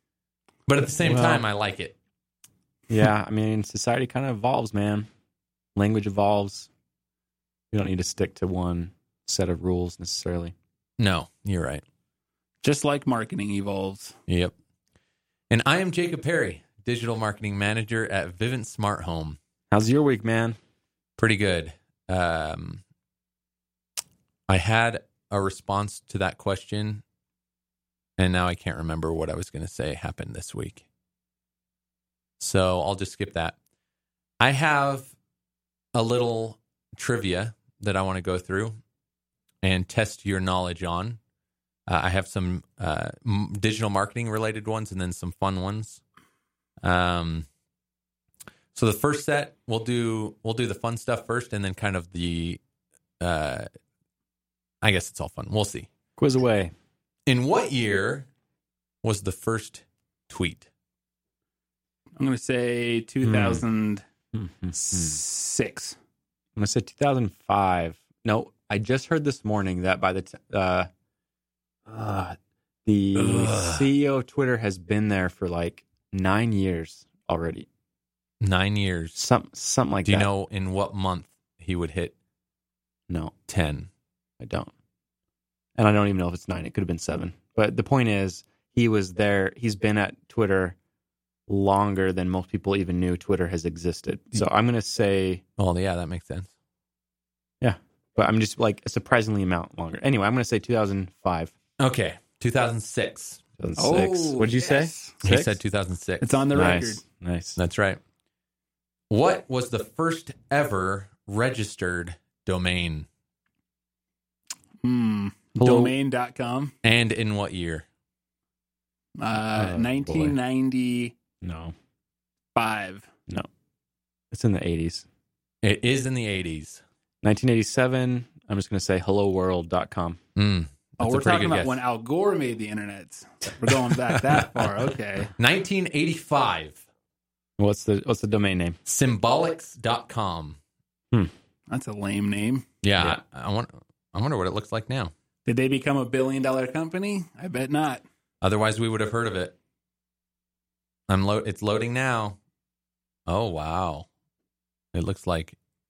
But at the same Well- time, I like it. yeah. I mean, society kind of evolves, man. Language evolves. We don't need to stick to one set of rules necessarily. No, you're right. Just like marketing evolves. Yep. And I am Jacob Perry, digital marketing manager at Vivint Smart Home. How's your week, man? Pretty good. Um, I had a response to that question, and now I can't remember what I was going to say happened this week. So I'll just skip that. I have a little trivia that I want to go through and test your knowledge on. Uh, I have some uh, m- digital marketing related ones and then some fun ones. Um, so the first set we'll do we'll do the fun stuff first, and then kind of the, uh, I guess it's all fun. We'll see. Quiz away. In what year was the first tweet? I'm going to say 2006. Mm-hmm. I'm gonna say 2005. No, I just heard this morning that by the t- uh, uh, the Ugh. CEO of Twitter has been there for like nine years already. Nine years. Some something like Do you that. know in what month he would hit No, ten? I don't. And I don't even know if it's nine. It could have been seven. But the point is, he was there. He's been at Twitter longer than most people even knew Twitter has existed. So Mm-hmm. I'm gonna say, Well, yeah, that makes sense. but I'm just like a surprisingly amount longer. Anyway, I'm gonna say 2005. Okay, two thousand six. 2006. What'd you say? He Six? said two thousand six. It's Oh, on the nice. record. Nice. That's right. What was the first ever registered domain Hmm. Hello. Domain.com. and in what year? Uh, Oh, boy. 1995. No, it's in the 80s. It is in the 80s. 1987. I'm just gonna say helloworld.com. Mm, Oh, that's a we're pretty talking good about guess. when Al Gore made the internet. We're going back that far. Okay. 1985, What's the What's the domain name? symbolics.com. That's a lame name. Yeah, Yeah. I, I, want, I wonder what it looks like now. Did they become a billion dollar company? I bet not. Otherwise, we would have heard of it. I'm lo- It's loading now. Oh, wow. It looks like